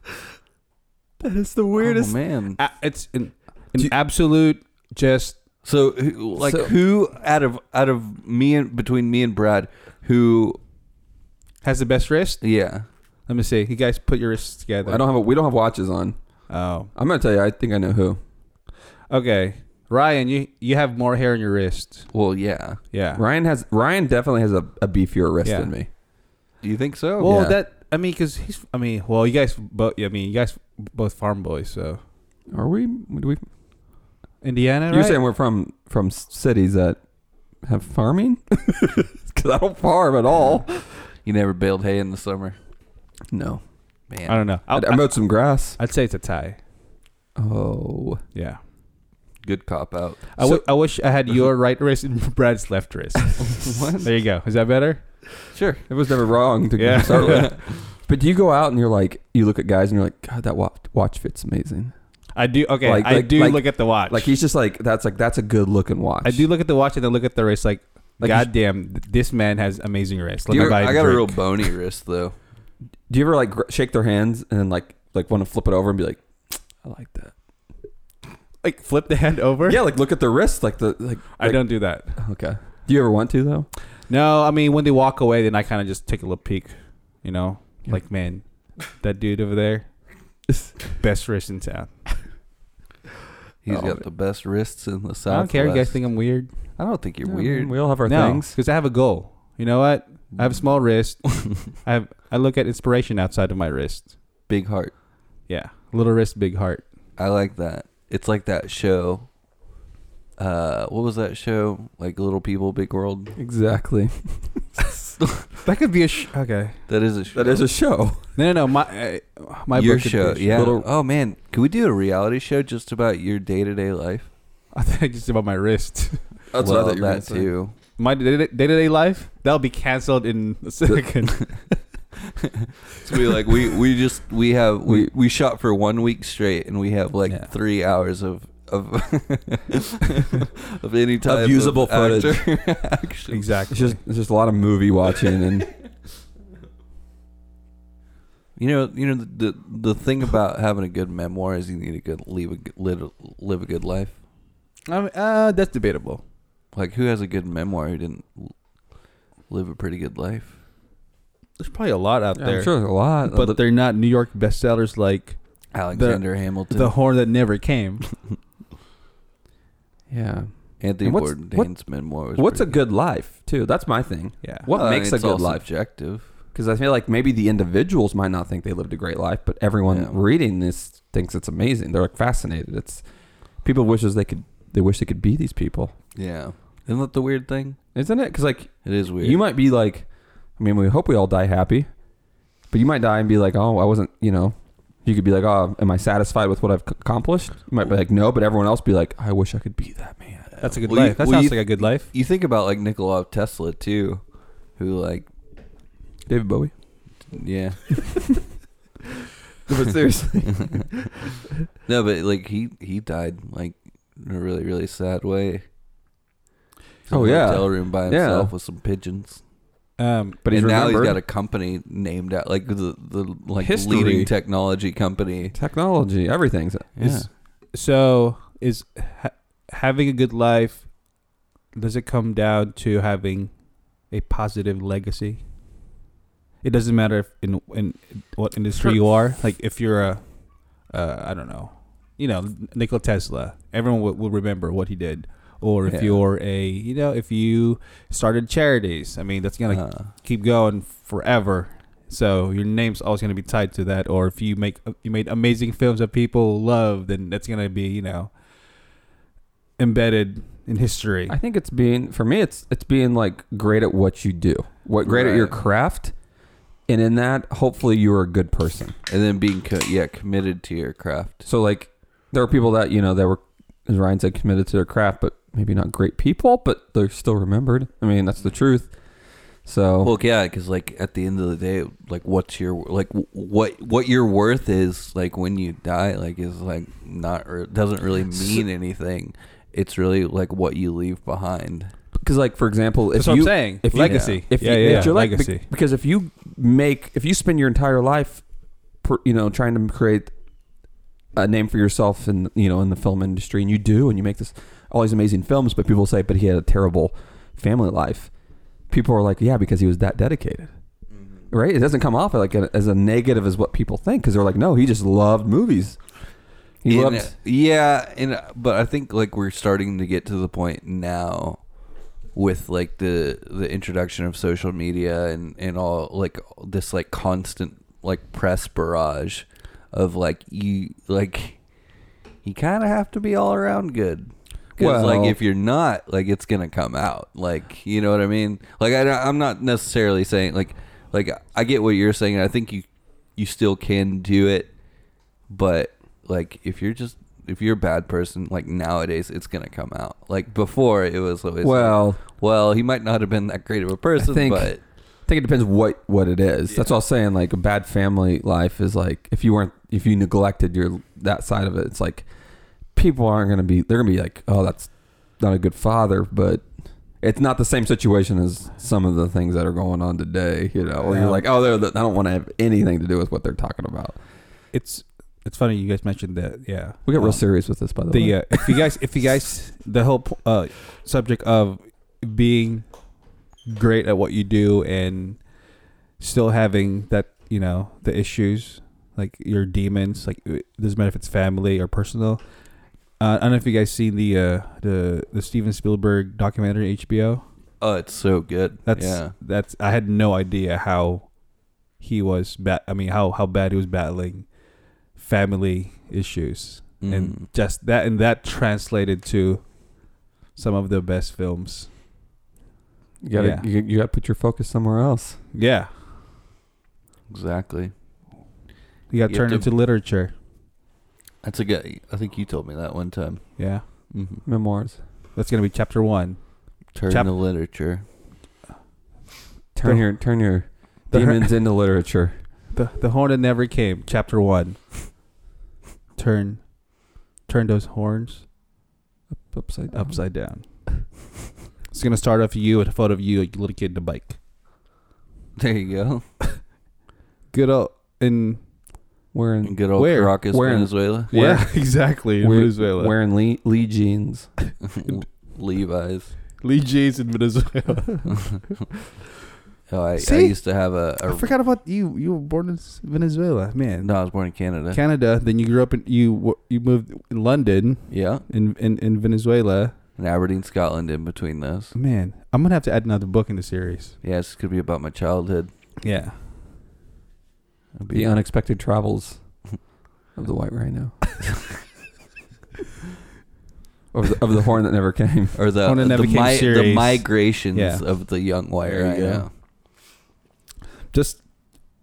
That is the Oh, man. A- it's an, Do you- an absolute just So, who, like, So- who out of out of me and between me and Brad, who? has the best wrist. Yeah. Let me see. You guys put your wrists together. Oh I don't have. A, we don't have watches on. Oh, I'm gonna tell you. I think I know who. okay. Ryan, you you have more hair on your wrist. Well, yeah. Yeah. Ryan has. Ryan definitely has a, a beefier wrist Yeah. than me. Do you think so? Well, Yeah. that I mean, because he's. I mean, well, you guys both. I mean, you guys both farm boys. So Are we? Do we Indiana, You're right? saying we're from from s- cities that have farming? Because I don't farm at all. you never baled hay in the summer, No, man. I don't know. I, I'll, I mowed some grass. I'd say it's a tie. Oh, Yeah. Good cop out. I, w- I wish I had your right wrist and Brad's left wrist. There you go. Is that better? Sure. it was never wrong to Yeah. start with. But do you go out and you're like, you look at guys and you're like, God, that watch, watch fits amazing. I do. Okay, Like- I like- do like- look at the watch. Like he's just like, that's like that's a good looking watch. I do look at the watch and then look at the wrist. Like, Like you- goddamn, th- this man has amazing wrist. Let Do me you- buy him I got a drink. real bony wrist though. Do you ever like gr- shake their hands and then like like want to flip it over and be like, I like that. like flip the hand over. Yeah, like look at the wrist, like the like. I like- don't do that. Okay. Do you ever want to though? No, I mean when they walk away, then I kind of just take a little peek. You know, Yeah. like man, that dude over there, best wrist in town. He's Oh. got the best wrists in the south. I don't care. You guys think I'm weird? I don't think you're Yeah, weird. We all have our no, things. because I have a goal. You know what? I have a small wrist. I have. I look at inspiration outside of my wrist. Big heart. Yeah, little wrist, big heart. I like that. It's like that show. Uh, what was that show? Like Little People, Big World. Exactly. That could be a sh- okay. That is a show. That is a show. No, no, no. My uh, my your book could show. be a sh- Yeah. Little, oh man, can we do a reality show just about your day to day life? I think just about my wrist. That's well, what I thought you were that gonna say. too. My day to day life that'll be canceled in a second. So we like we we just we have we we shot for one week straight, and we have like Yeah. three hours of. Of, of any type usable actor action. exactly. It's just it's just a lot of movie watching and You know, you know the, the the thing about having a good memoir is you need a good leave a good- live, live a good life. I mean, uh, that's debatable. Like who has a good memoir who didn't l- live a pretty good life? There's probably a lot out there, I'm sure there's a lot. but But they're not New York bestsellers like Alexander Hamilton, "The Horn That Never Came." yeah. Anthony and what's- Bourdain's what- memoir. Was What's a pretty good life too? That's my thing. Yeah. What Well, makes a it's all good life? Subjective. Because I feel like maybe the individuals might not think they lived a great life, but everyone Yeah. reading this thinks it's amazing. They're like fascinated. It's people wishes they could they wish they could be these people, Yeah, isn't that the weird thing? isn't it? Because like It is weird. you might be like, I mean, we hope we all die happy, but you might die and be like, oh, I wasn't, you know. You could be like, oh, am I satisfied with what I've c- accomplished? You might be like, no, but everyone else be like, I wish I could be that man. That's a good Well, you- life. that well, sounds you- like a good life. you think about like Nikola Tesla too, who like David Bowie. yeah but seriously, no, but like he he died like in a really really sad way. He's in Oh, a yeah. hotel room by Yeah. himself with some pigeons. Um, but he's and now he's remembered. got a company named out like the the like History. leading technology company. technology, everything's. Yeah. Is- so is ha- having a good life? Does it come down to having a positive legacy? It doesn't matter if in in what industry you are. Like if you're a, uh, I don't know, you know Nikola Tesla. Everyone will, will remember what he did. Or if Yeah. you're a you know if you started charities, I mean that's gonna Uh-huh. Uh, keep going forever. So your name's always gonna be tied to that. Or if you make uh, you made amazing films that people love, then that's gonna be you know embedded in history. I think it's being for me. It's it's being like great at what you do, what great at your Right. craft, and in that, hopefully, you're a good person. and then being co- yeah committed to your craft. So like, there are people that you know that were, as Ryan said, committed to their craft, but maybe not great people, but they're still remembered. I mean, that's the truth. So Well, yeah, because like at the end of the day, like what's your like w- what what your worth is like when you die like is like not re- doesn't really mean anything. It's really like what you leave behind. because like for example, if that's what you I'm saying. if you- legacy. if yeah, you, yeah, if yeah, you're like be- legacy. because if you make if you spend your entire life per, you know trying to create a name for yourself in you know in the film industry and you do and you make this all these amazing films but people say but he had a terrible family life people are like yeah because he was that dedicated right it doesn't come off like a, as a negative as what people think because they're like no he just loved movies he And, loved uh, yeah, and uh, but I think like we're starting to get to the point now with like the the introduction of social media and and all like this like constant like press barrage of like you like you kind of have to be all around good. Because Well- like if you're not, like it's gonna come out. Like you know what I mean. Like I, I'm not necessarily saying like like I get what you're saying. and I think you you still can do it, but like if you're just if you're a bad person, like nowadays it's gonna come out. Like before it was always well like, well he might not have been that great of a person, think- but I think it depends what what it is. That's all I'm saying. Like a bad family life is like if you weren't if you neglected your that side of it, it's like people aren't gonna be they're gonna be like, oh, that's not a good father, but it's not the same situation as some of the things that are going on today. You know, where you're Yeah. like, oh, they're the, I don't want to have anything to do with what they're talking about. it's it's funny you guys mentioned that. Yeah, We got real Um, serious with this, by the, the way. uh, if you guys if you guys the whole po- uh, subject of being great at what you do and still having that you know the issues like your demons like it doesn't matter if it's family or personal uh, i don't know if you guys seen the uh the the steven spielberg documentary hbo oh it's so good. that's yeah. that's i had no idea how he was bad i mean how how bad he was battling family issues Mhm. and Mm. just that and that translated to some of the best films. you gotta yeah. you, you gotta put your focus somewhere else. Yeah, exactly. you got You have turned to- into literature. That's a good. I think you told me that one time. Yeah, Mm-hmm. Memoirs. that's gonna be chapter one. Turn Chap- to literature. Turn The- your turn your the- demons into literature. The the horn that never came. Chapter one. turn, turn those horns Upside down. upside down. it's gonna start off you with a photo of you, a little kid, in a bike. There you go. Good old in We're in And good old Where? Caracas, Where in- Venezuela. Where- yeah, exactly. in Wear- Venezuela, Wearing Lee, Lee jeans. Levi's. Lee J's in Venezuela. Oh, I, I See? used to have a. a I forgot about you. You were born in S- Venezuela, man. no, I was born in Canada. Canada. Then you grew up in you w- you moved in London yeah, in in, in Venezuela. and Aberdeen, Scotland, in between those. Man, I'm gonna have to add another book in the series. Yeah, this could be about my childhood. Yeah, It'd be- The unexpected travels of the white rhino. of, the, of the horn that never came. or the Conan the, never came mi- the series. migrations Yeah. of the young wire. There you I go. know. just